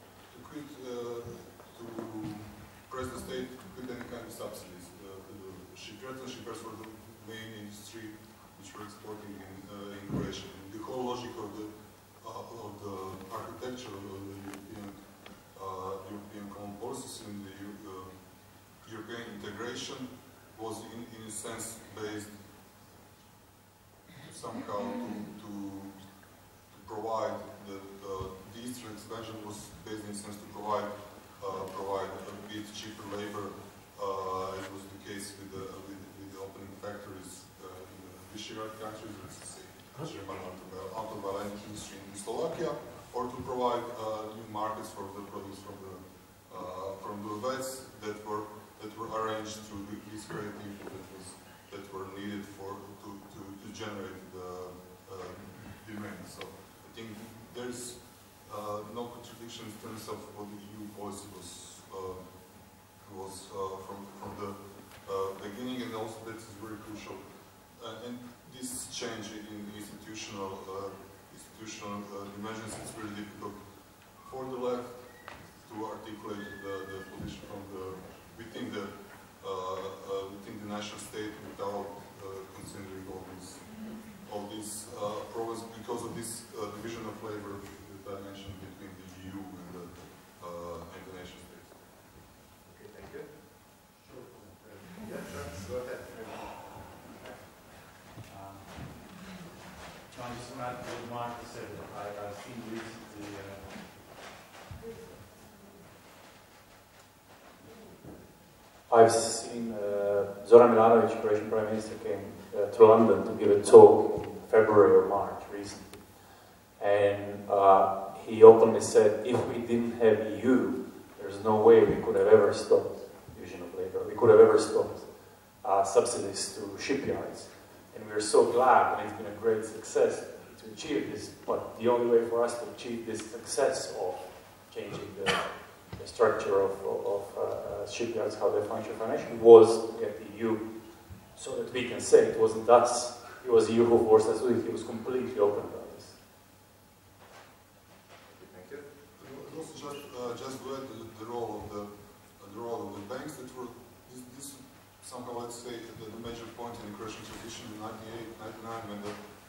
to quit to press the state to quit any kind of subsidies to shipyards. And the main industry which were exporting in, uh, in Croatia. And the whole logic of the uh, of the architecture of the European uh, European common policies and the European integration was in, in a sense based somehow to, to, to provide the, the, the eastern expansion was based in a sense to provide uh, provide a bit cheaper labor. Uh, it was the case with the, with, with the opening factories uh, in the Visegrad countries, let's say German automotive industry in Slovakia, or to provide uh, new markets for the products from the uh, from the West that were that were arranged through these great people that was that were needed for to, generate the uh, demand. So I think there's uh, no contradiction in terms of what the EU policy was uh, was from from the beginning, and also that is very crucial. And this change in institutional institutional dimensions is very difficult for the left to articulate the, the position from the within the uh, uh, within the national state without considering all these all these problems because of this division of labor that I mentioned between the EU and the and the nation states. Okay, thank you. Sure. Yeah, sure. Go ahead. Um, John, just to add to what Mark said, I, I've seen recently uh, I've seen uh, Zoran Milanovic, Croatian Prime Minister, came uh, to London to give a talk in February or March recently. And uh, he openly said, if we didn't have EU, there's no way we could have ever stopped division of labor. We could have ever stopped uh, subsidies to shipyards. And we're so glad, and it's been a great success to achieve this. But the only way for us to achieve this success of changing the the structure of, of uh, uh, shipyards, how they function financially, was get the EU so that we can say it wasn't us, it was the EU who forced us it. He was completely open about this. Thank you. Also, just, uh, just add the, the, role of the, the role of the banks that were this, this somehow let's say the, the, major point in the Croatian transition in 98, 99 when the